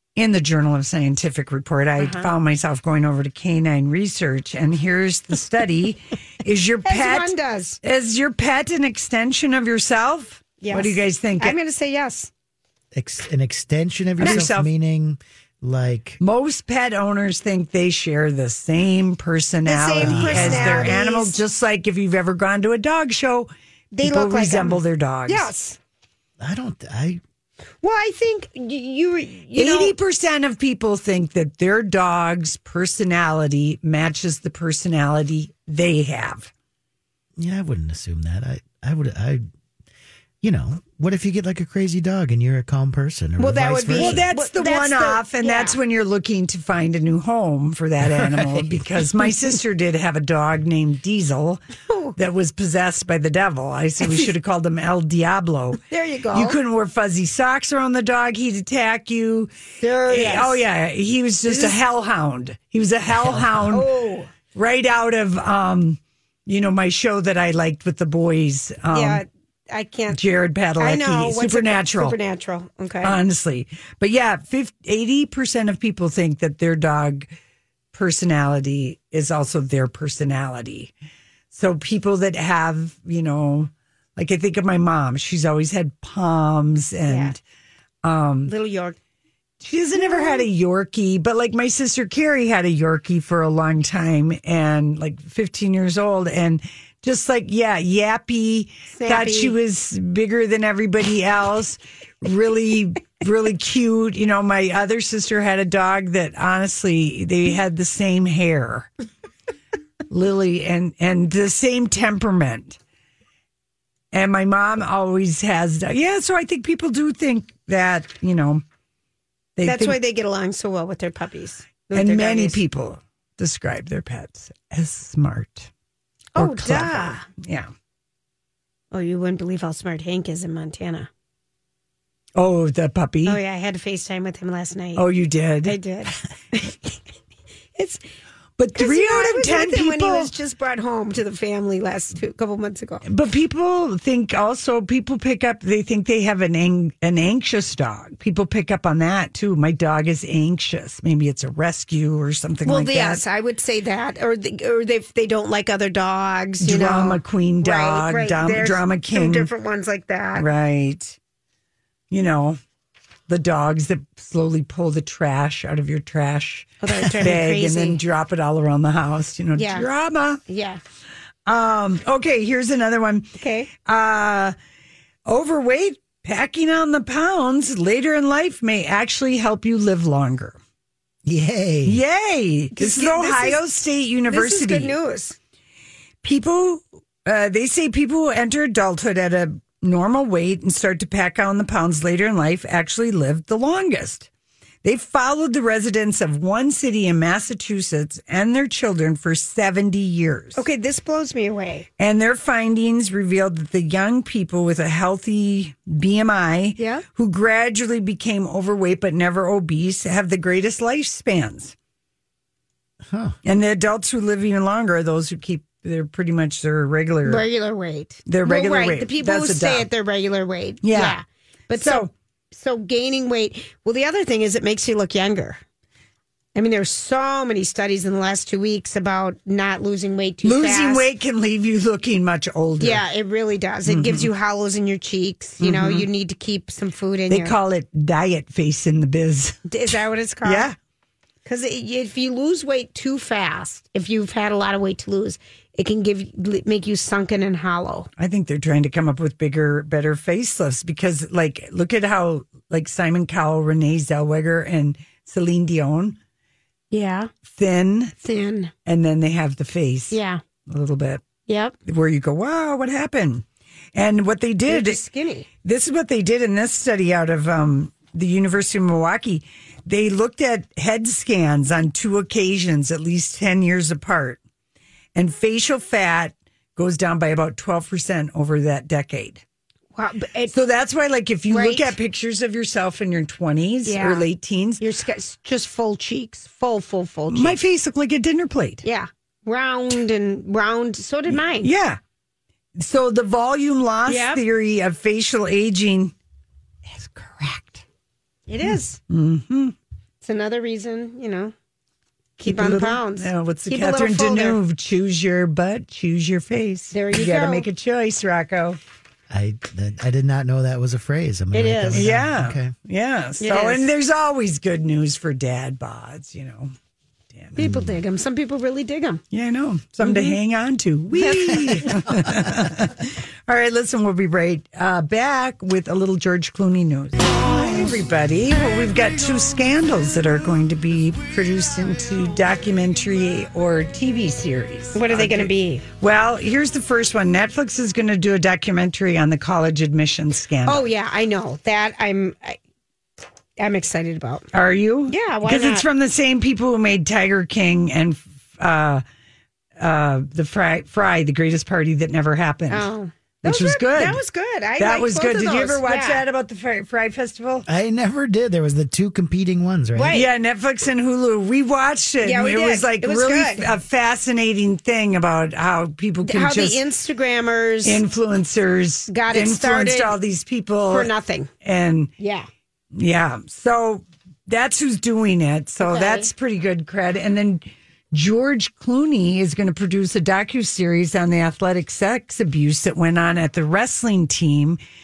in the Journal of Scientific Report, I Uh-huh. found myself going over to canine research. And here's the study Is your As pet. one does. Is your pet an extension of yourself? Yes. What do you guys think? I'm gonna say yes. Ex- an extension of Of yourself, yourself. meaning like Most pet owners think they share the same personality, as their personalities. animal, just like if you've ever gone to a dog show, They people look like resemble them. their dogs. Yes. I don't. I Well, I think y- you you know, Eighty percent of people think that their dog's personality matches the personality they have. yeah, I wouldn't assume that. I I would. I you know, what if you get like a crazy dog and you're a calm person? Or Well, that vice would be- versa? Well, that's Well, the that's one the- off, and yeah. that's when you're looking to find a new home for that animal. Because my sister did have a dog named Diesel Oh. that was possessed by the devil. I said we should have called him El Diablo. There you go. You couldn't wear fuzzy socks around the dog; he'd attack you. Serious. Oh yeah, he was just a hellhound. He was a hellhound Oh. right out of um, you know, my show that I liked with the boys. Um, yeah, I can't Jared I Padalecki, know what's it- Supernatural. Um, Supernatural. Okay. Honestly. But yeah, 50, 80% of people think that their dog personality is also their personality. So people that have, you know, like I think of my mom, she's always had palms and um Little York. she hasn't ever had a Yorkie, but like my sister Carrie had a Yorkie for a long time and like 15 years old. And just like, yeah, yappy, thought Sappy. she was bigger than everybody else. really, really cute. You know, my other sister had a dog that honestly, they had the same hair, Lily, and, and the same temperament. And my mom always has, yeah. So I think people do think that, you know, they That's think why they get along so well with their puppies. with their and many doggies. people describe their pets as smart. or Oh, clever. duh. Yeah. Oh, you wouldn't believe how smart Hank is in Montana. Oh, the puppy. Oh yeah, I had a FaceTime with him last night. Oh, you did. I did. it's but 'cause, three you know, I out of was ten with him people. when he was just brought home to the family last two, couple months ago. but people think also people pick up. They think they have an ang- an anxious dog. People pick up on that too. My dog is anxious. Maybe it's a rescue or something Well, like yes, that. I would say that, or the, or they they don't like other dogs. You Drama know. queen dog, dom- There's drama some king. different ones like that. Right. You know, the dogs that slowly pull the trash out of your trash Oh, that would drive me bag and then crazy. drop it all around the house. You know, Yeah. drama. Yeah. Um, okay, here's another one. Okay. Uh, overweight, packing on the pounds later in life may actually help you live longer. Yay. Yay! This is This is- Ohio State University. This is good news. people uh, they say people who enter adulthood at a normal weight and start to pack on the pounds later in life actually live the longest they followed the residents of one city in massachusetts and their children for 70 years Okay, this blows me away. and their findings revealed that the young people with a healthy BMI, Yeah. who gradually became overweight but never obese, have the greatest lifespans. Huh. And the adults who live even longer are those who keep their pretty much their regular. Regular weight. Their Well, regular right, weight. The people That's who a stay dumb. at their regular weight. Yeah. But so, so gaining weight. Well, the other thing is it makes you look younger. I mean, there's so many studies in the last two weeks about not losing weight too Losing fast. weight can leave you looking much older. Yeah, it really does. It gives Mhm. you hollows in your cheeks. You know, Mhm. you need to keep some food in They your. call it diet face in the biz. Is that what it's called? Yeah. Because if you lose weight too fast, if you've had a lot of weight to lose, it can give make you sunken and hollow. I think they're trying to come up with bigger, better facelifts because, like, look at how like Simon Cowell, Renee Zellweger, and Celine Dion Yeah. thin, thin, and then they have the face, Yeah. a little bit, Yep. where you go, wow, what happened? And what they You're did, just skinny. this is what they did in this study out of um, the University of Milwaukee. They looked at head scans on two occasions, at least 10 years apart, and facial fat goes down by about 12% over that decade. Wow. so that's why, like, if you Right. look at pictures of yourself in your 20s Yeah. or late teens, you're just full cheeks, full, full, full cheeks. My face looked like a dinner plate. Yeah. Round and round. So did mine. Yeah. So the volume loss Yep. theory of facial aging. It is. Mm-hmm. It's another reason, you know. Keep on the pounds. No, uh, what's the Keep a little Catherine fuller. Deneuve? Choose your butt, choose your face. There you gotta go. make a choice, Rocco. I that- I did not know that was a phrase. I'm gonna write that one down. Yeah. Okay. Yeah. So, Yes. Oh, and there's always good news for dad bods, you know. People dig them. Some people really dig them. Yeah, I know. Something Mm-hmm. to hang on to. Whee! All right, listen, we'll be right uh, back with a little George Clooney news. Hi, everybody. Well, we've got two scandals that are going to be produced into documentary or TV series. What are they gonna be? Well, here's the first one Netflix is going to do a documentary on the college admissions scandal. Oh yeah, I know that. I'm I, I'm excited about. Are you? Yeah, why Because it's not? from the same people who made Tiger King and uh, uh, the Fry, Fry, the greatest party that never happened. Oh. which Those was were- good. that was good. I that liked was both good. of Did you ever those. watch Yeah. that about the Fry, Fry Festival? I never did. There was the two competing ones, right? Yeah, Netflix and Hulu. We watched it. Yeah, we it was did. like It was really good. a fascinating thing about how people can How the just Instagrammers influencers got it influenced started all these people for nothing. and Yeah. Yeah. So that's who's doing it. So Okay. that's pretty good cred. And then George Clooney is going to produce a docu series on the athletic sex abuse that went on at the wrestling team